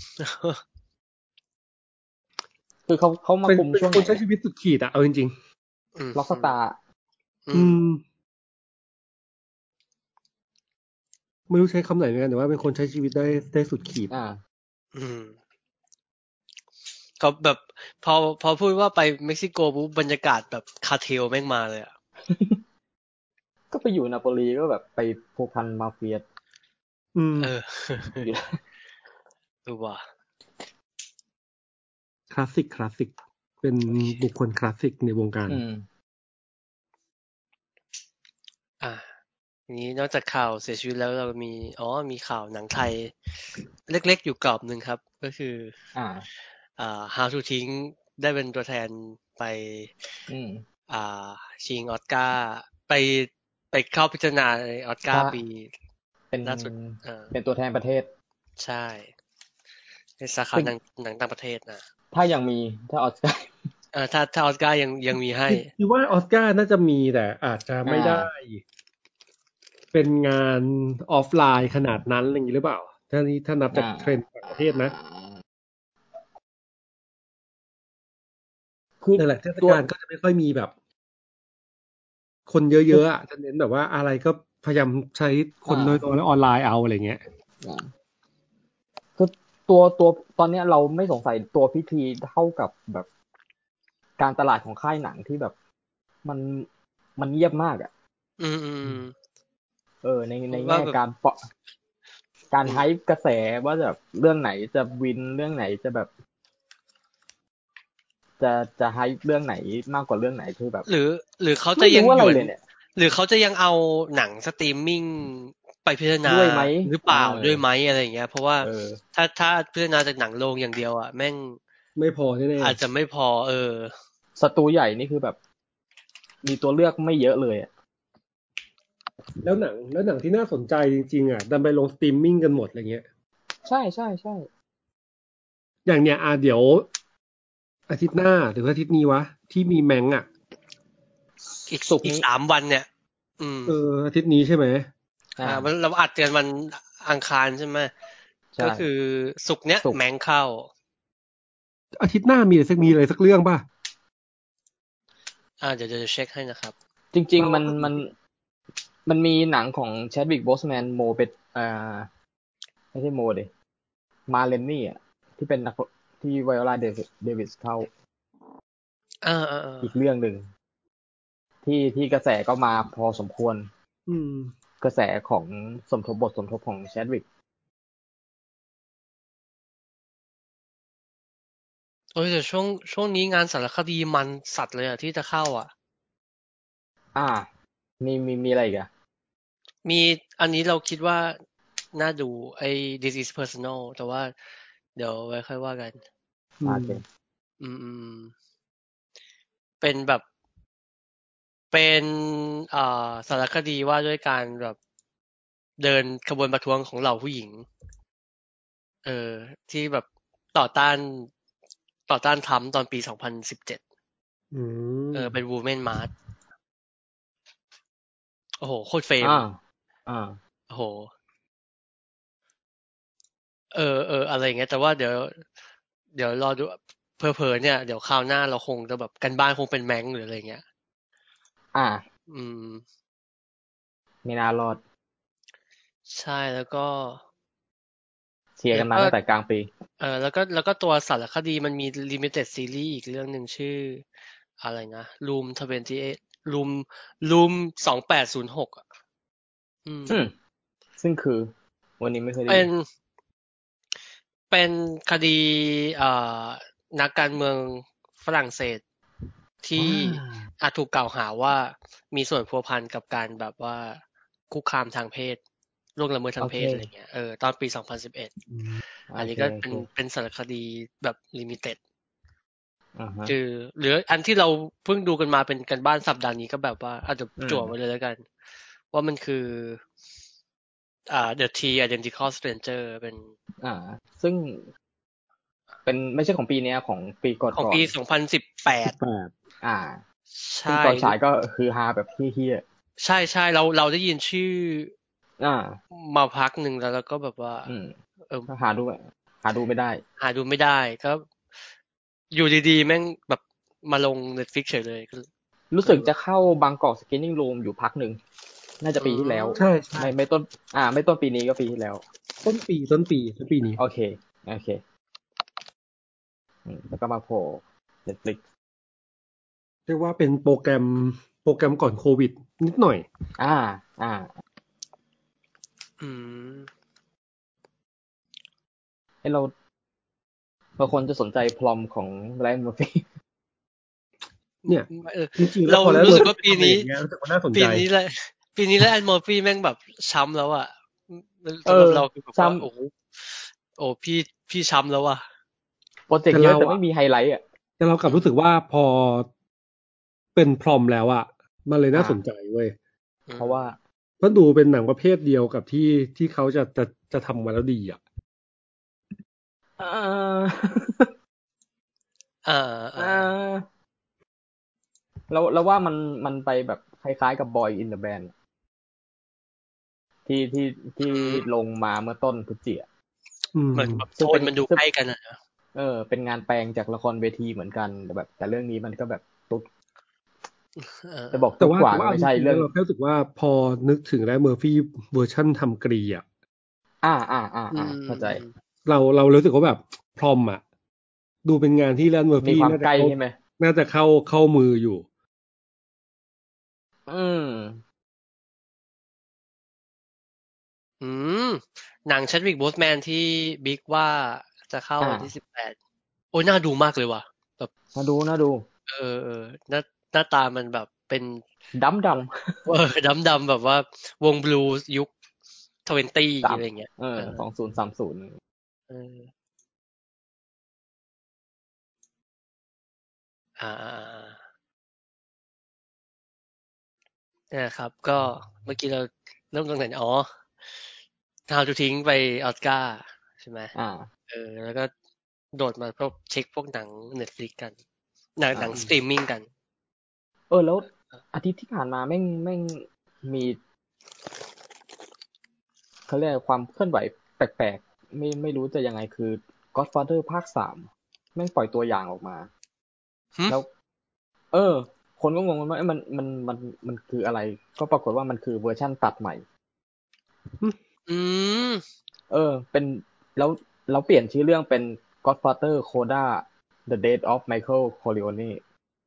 คือเขาเขามา เป็น คุม เป็น ช่วงไห คน นใช้ชีวิตสุดขีดอะเอาจริง ม ล็อกสตาร์ ๆ อื อื ม ม ไม่รู้ใช้คำไหนเหมือนกันแต่ว่าเป็นคนใช้ชีวิตได้ได้สุดขีด อ่า อืมก็แบบพอพอพูดว่าไปเม็กซิโกปุ๊บบรรยากาศแบบคาร์เทลแม่งมาเลยอะ ก็ไปอยู่นาโปลีก็แบบไปพัวพันมาเฟีย อืม เออ อยู่แล้ว เออว่ะ คลาสสิกคลาสสิกเป็นบุคคลคลาสสิกในวงการ อืม อ่าทีนี้นอกจากข่าวเสียชีวิตแล้วเรามีอ๋อมีข่าวหนังไทย เล็กๆอยู่กรอบหนึ่งครับ ก็คือ อ่า อ่า How to ทิ้งได้เป็นตัวแทนไป อืม อ่า ชิงออสการ์ไปไปเข้าพิจารณาในออสการ์ ครับ ปี เป็น ล่าสุด เออ เป็นตัวแทนประเทศ ใช่ ในสาขา เป็น หนังหนังต่างประเทศนะ ถ้ายังมีถ้าออสการ์ เออถ้าถ้าออสการ์ยังยังมีให้ คิดว่าออสการ์น่าจะมีแต่อาจจะไม่ได้ เป็นงานออฟไลน์ขนาดนั้นอะไรอย่างนี้หรือเปล่า ถ้านี้ถ้านับจาก อ่า เทรนด์ต่างประเทศนะ คือ นั่นแหละเทศ ตัว กาลก็จะไม่ค่อยมีแบบ คนเยอะๆอะจะเน้นแบบว่าอะไรก็พยายามใช้คนน้อยๆแล้วออนไลน์เอาอะไรเงี้ย คือตัวตัวตอนเนี้ยเราไม่สงสัยตัวพิธีเท่ากับแบบการตลาดของค่ายหนังที่แบบ มันมันเงียบมากอ่ะ อืมอืม เออในใน ผมว่า แง่ แบบ การเปาะการไฮป์กระแสว่าแบบเรื่องไหนจะวินเรื่องไหนจะแบบ จะจะไฮป์เรื่องไหนมากกว่าเรื่องไหนคือแบบ หรือ หรือเขาจะ ไม่ ยัง รู้อะไร หวน เลยเนี่ย หรือเขาจะยังเอาหนังสตรีมมิ่งไปพิจารณา ด้วยไหม หรือเปล่า เออ ด้วยไหมอะไรอย่างเงี้ย เพราะว่า เออ ถ้าถ้าพิจารณาจากหนังโรงอย่างเดียวอ่ะแม่ง ไม่พอแน่ อาจจะไม่พอ เออ ศัตรูใหญ่นี่คือแบบ มีตัวเลือกไม่เยอะเลยอะ ๆแล้วหนัง แล้วหนังที่น่าสนใจจริงๆอ่ะดันไปลงสตรีมมิ่งกันหมดอะไรเงี้ย ใช่ใช่ใช่ อย่างเนี้ยอ่ะเดี๋ยว อาทิตย์หน้าหรืออาทิตย์นี้วะ ที่มีแมงอ่ะ อีก สุก อีก นี้ สามวันเนี่ย อืม เอออาทิตย์นี้ใช่ไหม อ่า อ่ามันเราอัดกันวันอังคารใช่ไหม ใช่ ก็คือสุกร์เนี้ย ศุกร์ แมงเข้า อาทิตย์หน้ามีอะไรสักมีอะไรสักเรื่องป่ะ อ่าเดี๋ยวจะเช็คให้นะครับ จริง ๆ มันมันมันมีหนังของแชดวิกบอสแมนโมเป็นอ่าไม่ใช่โมเดยมาเลนนี่อ่ะ ที่เป็นนักที่ไวโอลาเดวิสเข้า อ่าอ่าอ่า อีกเรื่องหนึ่ง ที่ที่กระแสก็มาพอสมควร อืม กระแสของสมทบบทสมทบของแชดวิก โอ้ยแต่ช่วงช่วงนี้งานสารคดีมันสัตว์เลยอ่ะที่จะเข้าอ่ะ อ่า มีมีมีอะไรอีกอ่ะ มีอันนี้เราคิดว่าน่าดูไอ้ this is personal แต่ว่าเดี๋ยวไว้ค่อยว่ากัน โอเค อืมอืมอืมเป็นแบบ เป็นอ่าสารคดีว่าด้วยการแบบเดินขบวนประท้วงของเหล่าผู้หญิง เออ ที่แบบต่อต้านต่อต้านทรัมป์ตอนปีสองพันสิบเจ็ด อืม เออเป็น Women March โอ้โห โคตรเฟรม อ่าอ่า โอ้โห เออเอออะไรอย่างเงี้ยแต่ว่าเดี๋ยว เดี๋ยวรอดูเพอเพอๆเนี่ย เดี๋ยวคราวหน้าเราคงจะแบบกันบ้านคงเป็นแมงหรืออะไรเงี้ย อ่า อืม ไม่น่ารอด ใช่แล้วก็ เชียร์กันมา เออ ตั้งแต่กลางปี เออแล้วก็แล้วก็ตัวสารคดีมันมี limited series อีกเรื่องหนึ่งชื่อ อะไรนะ Room 28 Room Room 2806อ่ะอืม อืม ซึ่งคือ วันนี้ไม่เคยได้ เป็ ยิ น น เป็นคดีเอ่อนักการเมืองฝรั่งเศส ที่อาจถูกกล่าวหาว่ามีส่วนพัวพันกับการแบบว่าคุกคามทางเพศล่วงละเมิดทางเพศอะไรเงี้ยเออตอนปี 2011 อันนี้ก็ โค เป็น โอค เป็นสารคดีแบบลิมิเต็ด อ่าฮะ คือหรืออันที่เราเพิ่งดูกันมาเป็นกันบ้านสัปดาห์นี้ก็แบบว่าอาจจะ อืม จั่วไว้เลยแล้วกัน ว่ามันคืออ่า The T Identical Stranger เป็น อ่า ซึ่ง เป็นไม่ใช่ของปีเนี้ยของปีก่อน ของปี 2018 แปด 2008อ่าซึ่ง ใช่ ตอนฉายก็คือฮาแบบเฮี้ย ใช่ใช่เราเราได้ยินชื่อ ๆอ่า มาพักหนึ่งแล้วแล้วก็แบบว่า อืม เออ ก็หาดูไม่หาดูไม่ได้ หาดูไม่ได้ก็อยู่ดีๆ แม่งแบบมาลง Netflix เฉยเลย รู้สึกจะเข้าบางกอกสกินนิ่งรูมอยู่พักหนึ่ง น่าจะปีที่แล้ว ใช่ใช่ ไม่ไม่ต้น อ่า ไม่ต้นปีนี้ก็ปีที่แล้ว ต้นปีต้นปีต้นปีนี้ โอเค โอเคอืมแล้วก็มาโผล่เน็ตฟลิก เรียกว่าเป็นโปรแกรมโปรแกรมก่อนโควิด นิดหน่อย อ่า อ่า อืม เอ้ยเรา บางคนจะสนใจพลอมของแรนด์มอ ร์ฟี เนี่ย เออ จริงๆ เรา พอแล้ว รู้สึกว่าปีนี้ เรื่องอะไรอย่างเงี้ยรู้สึกว่าน่าสน ปี ใจ นี้แหละปีนี้แล้วแอนมอร์ฟี่แม่งแบบช้ำแล้วอะสำหรับเราคือแบบว่าโอ้โหโอ้พี่พี่ช้ำแล้วอะ โปรเจกต์เยอะแต่ไม่มีไฮไลท์อ่ะ แต่เรากลับรู้สึกว่าพอเป็นพรอมแล้วอะมันเลยน่าสนใจเว้ย เพราะว่า เพราะดูเป็นหนังประเภทเดียวกับที่ที่เขาจะจะจะทำมาแล้วดีอะ เอ่อ อ่าอ่า เราเราว่ามันมันไปแบบคล้ายๆกับบอยอินเดอะแบนที่ที่ที่ อืม ลงมาเมื่อต้นพฤศจิกา เหมือนแบบ ซึ่ โท งเป็น น มันดูใกล้กันอะนะ เออ เป็นงานแปลงจากละครเวทีเหมือนกันแต่แบบ แต่เรื่องนี้มันก็แบบตุ๊ด เออ จะบอก แต่ ตุ๊ด ว่าก ว่าก็แต่ว่า ไม่ใช่เรื่อง เราแค่รู้สึกว่าพอนึกถึงแล้วเมอร์ฟี่เวอร์ชั่นทำกรีอ่ะ อ่าอ่าอ่า อื อ่าม เข้าใจ เราเรารู้สึกว่าแบบพรอมอ่ะ ดูเป็นงานที่แลนด์เมอร์ มี ฟี่ ความ น่าจะ ใกล้ เข้า ใช่ไหม น่าจะเข้าเข้ามืออยู่ อืม อืมหนังชัดวิกบอสแมนที่บิ๊กว่าจะเข้าวัน อ่า ที่สิบแปดโอ้ยน่าดูมากเลยว่ะ น่าดูน่าดู เออเออหน้าหน้าตามันแบบเป็น ดำดำ เออดำดำๆแบบว่าวงบลูส์ยุคทเวนตี้ สาม อะไรเงี้ย เออ เออ สองศูนย์สามศูนย์ เอออ่าอ่าอ่าเนี่ยครับ ก็เมื่อกี้เราเริ่มตรงไหนอ๋อทาวทูทิ้งไปออสการ์ใช่ไหม อ่า เออ แล้วก็โดดมาพวกเช็คพวกหนังเน็ตฟลิกกัน หนัง อ่า หนังสตรีมมิ่งกัน เออ แล้วอาทิตย์ที่ผ่านมาแม่งแม่งมีเขาเรียกความเคลื่อนไหวแปลกๆ ไม่ไม่รู้จะยังไงคือ Godfather ภาคสามแม่งปล่อยตัวอย่างออกมา หึ แล้ว เออ คนก็งงกันว่าเอ้ยมันมันมันมันคืออะไร ก็ปรากฏว่ามันคือเวอร์ชั่นตัดใหม่ อืม เออ เป็นแล้วเราเปลี่ยนชื่อเรื่องเป็น Godfather Coda The Death of Michael Corleone